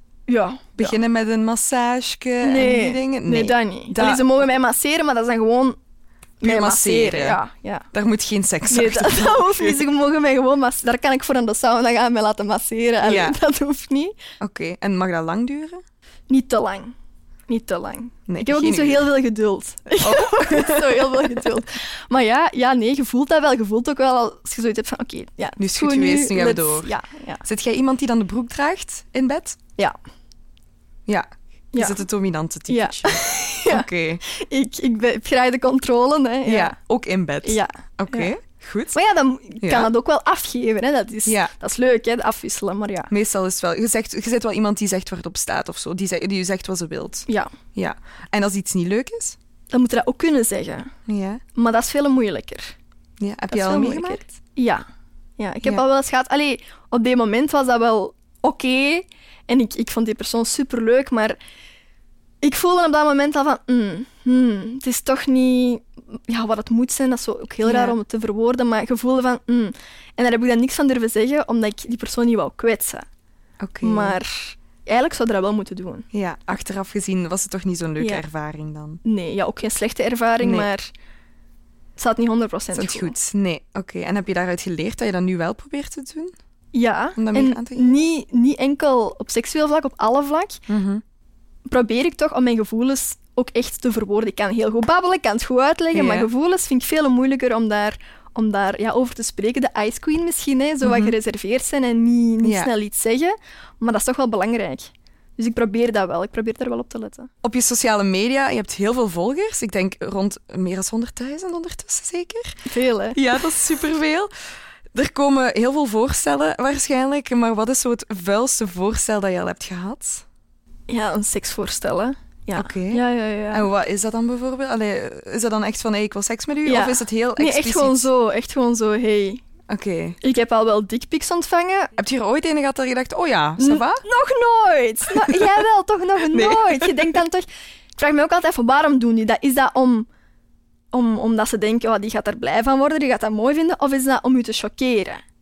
Ja. Beginnen met een massage ja. en Nee. die dingen? nee, dat niet. Dat- Allee, ze mogen mij masseren, maar dat is dan gewoon... Mij masseren. Ja, ja. Daar moet geen seks Nee, achter dat, dat zitten. hoeft niet. Ze mogen mij gewoon masseren. Daar kan ik voor aan de sauna gaan, mij laten masseren. Allee, Ja. Dat hoeft niet. Oké, en mag dat lang duren? Niet te lang. Niet te lang. Nee, ik heb ook niet zo geen Oh. heel veel geduld. Ik heb ook niet zo heel veel geduld. Maar ja, ja, nee, je voelt dat wel. Je voelt ook wel als je zoiets hebt van, oké, ja, Nu is het goed geweest, nu gaan we let's- door. Ja, ja. Zit jij iemand die dan de broek draagt in bed? ja. Ja. Je Ja. zit Dus het dominante typetje. Ja. Oké. Ik, ik ben- ik krijg de controle, hè. Ja. Ja. ja. ook in bed. Oké, Ja. goed. Maar ja, dan kan Ja. het ook wel afgeven, hè. Dat is, Ja. dat is leuk, hè, het afwisselen. Maar ja, Meestal is het wel... Je, zegt, je zit wel iemand die zegt waar het op staat of zo. Die, zegt, die je zegt wat ze wilt. ja. Ja. En als iets niet leuk is? dan moet je dat ook kunnen zeggen. Ja. Maar dat is veel moeilijker. ja. Heb Dat je is al veel meegemaakt? moeilijker. Ja. ja. Ik heb Ja. al wel eens gehad... Allee, op dit moment was dat wel oké. En ik, ik vond die persoon superleuk, maar... Ik voelde op dat moment al van... mm, hmm, het is toch niet... Ja, wat het moet zijn, dat is zo ook heel Ja. raar om het te verwoorden, maar ik voelde van... mm. En daar heb ik dan niks van durven zeggen, omdat ik die persoon niet wou kwetsen. Oké. Maar eigenlijk zou je dat wel moeten doen. Ja, achteraf gezien was het toch niet zo'n leuke Ja. ervaring dan? Nee, ja, ook geen slechte ervaring, Nee. maar... Het staat niet 100% Is dat goed? Nee, oké. En heb je daaruit geleerd dat je dat nu wel probeert te doen? Ja, Om dat meer aan en te geven? niet, niet enkel op seksueel vlak, op alle vlak. Probeer ik toch om mijn gevoelens ook echt te verwoorden. Ik kan heel goed babbelen, ik kan het goed uitleggen, Ja. maar gevoelens vind ik veel moeilijker om daar, om daar ja, over te spreken. De Ice Queen misschien, hè, zo wat gereserveerd zijn en niet, niet Mhm. Ja. snel iets zeggen. Maar dat is toch wel belangrijk. Dus ik probeer dat wel, ik probeer daar wel op te letten. Op je sociale media, je hebt heel veel volgers. Ik denk rond meer dan 100.000 ondertussen zeker. Veel, hè? Ja, dat is superveel. Er komen heel veel voorstellen waarschijnlijk. Maar wat is zo het vuilste voorstel dat je al hebt gehad? Ja, een seksvoorstel, hè. Ja. Oké. Ah, ja, ja, ja. En wat is dat dan bijvoorbeeld? Allee, is dat dan echt van, hey, ik wil seks met u? Ja. Of is het heel nee, expliciet? echt gewoon zo, echt gewoon zo, hey. Oké. Ik heb al wel dickpics ontvangen, Heb je er ooit een gehad dat je dacht, oh ja, ça va? N- Nog nooit. No- jij wel, toch nog nooit. Je denkt dan toch... Ik vraag me ook altijd af, waarom doen die dat? Is dat om, om, omdat ze denken, oh, die gaat er blij van worden, die gaat dat mooi vinden? Of is dat om u te choqueren?